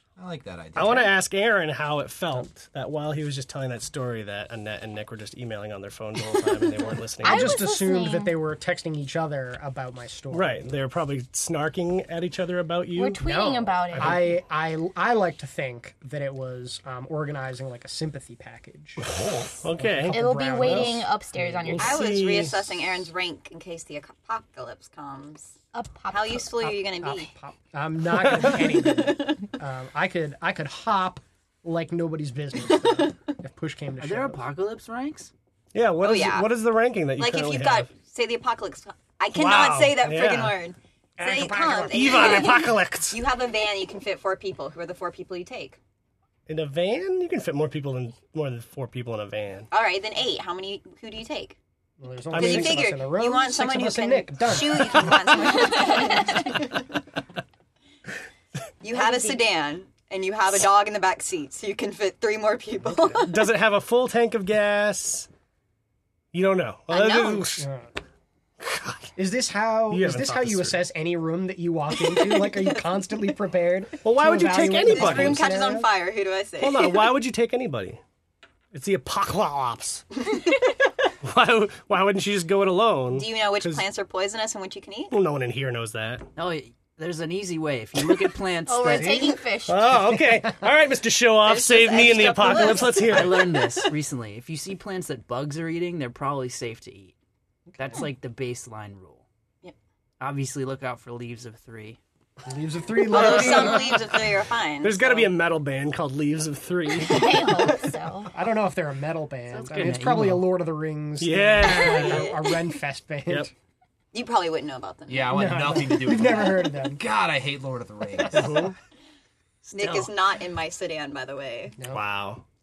I like that idea. I want to ask Aaron how it felt that while he was just telling that story that Annette and Nick were just emailing on their phone the whole time and they weren't listening. I was just assumed listening. that they were texting each other about my story. right, they were probably snarking at each other about you. We're tweeting No. about it. I, I I like to think that it was um, organizing like a sympathy package. okay. It'll be Brown waiting mouse. upstairs on your We'll I was See. reassessing Aaron's rank in case the apocalypse comes. up pop. How useful are you going to Pop, be? pop. I'm not gonna be any good. Um, I could I could hop like nobody's business though, if push came to Are shove. there apocalypse ranks? Yeah, what Oh, is- yeah. what is the ranking that you Like if currently you've have? got say the apocalypse, I cannot Wow, say that friggin' yeah. word. Say it comes. and Eva you- and Apocalypse. You have a van. You can fit four people. Who are the four people you take? In a van, you can fit more people than more than four people in a van. All right, then eight. How many? Who do you take? Well, there's I only Because mean, you six of us figure in a room, you want six someone of who us and can Nick. Done. shoot. You, can want someone- You have a sedan and you have a dog in the back seat, so you can fit three more people. Does it have a full tank of gas? You don't know. I know. Is this how You is haven't this thought how this you through. assess any room that you walk into? like, are you constantly prepared? Well, why to would you take evaluate the anybody? this problem room catches on scenario? fire. Who do I say? Hold on. Why would you take anybody? It's the apocalypse. why? Why wouldn't you just go it alone? Do you know which 'Cause- plants are poisonous and which you can eat? Well, no one in here knows that. No, it- there's an easy way. If you look at plants, Oh, we're that, taking fish. Oh, okay. All right, Mr. Show Off, There's save just me in the extra apocalypse. bullets. Let's hear I it. learned this recently. If you see plants that bugs are eating, they're probably safe to eat. That's like the baseline rule. Yep. Obviously, look out for leaves of three. Leaves of three. Although left. some leaves of three are fine. There's got to be a metal band called Leaves of Three. I hope so. I don't know if they're a metal band. Sounds I mean, good. it's probably a Emo. Lord of the Rings. thing, Yeah. a, a Renfest band. Yep. You probably wouldn't know about them. Yeah, I want nothing to do with We've that. never heard of them. God, I hate Lord of the Rings. Nick is not in my sedan, by the way. wow.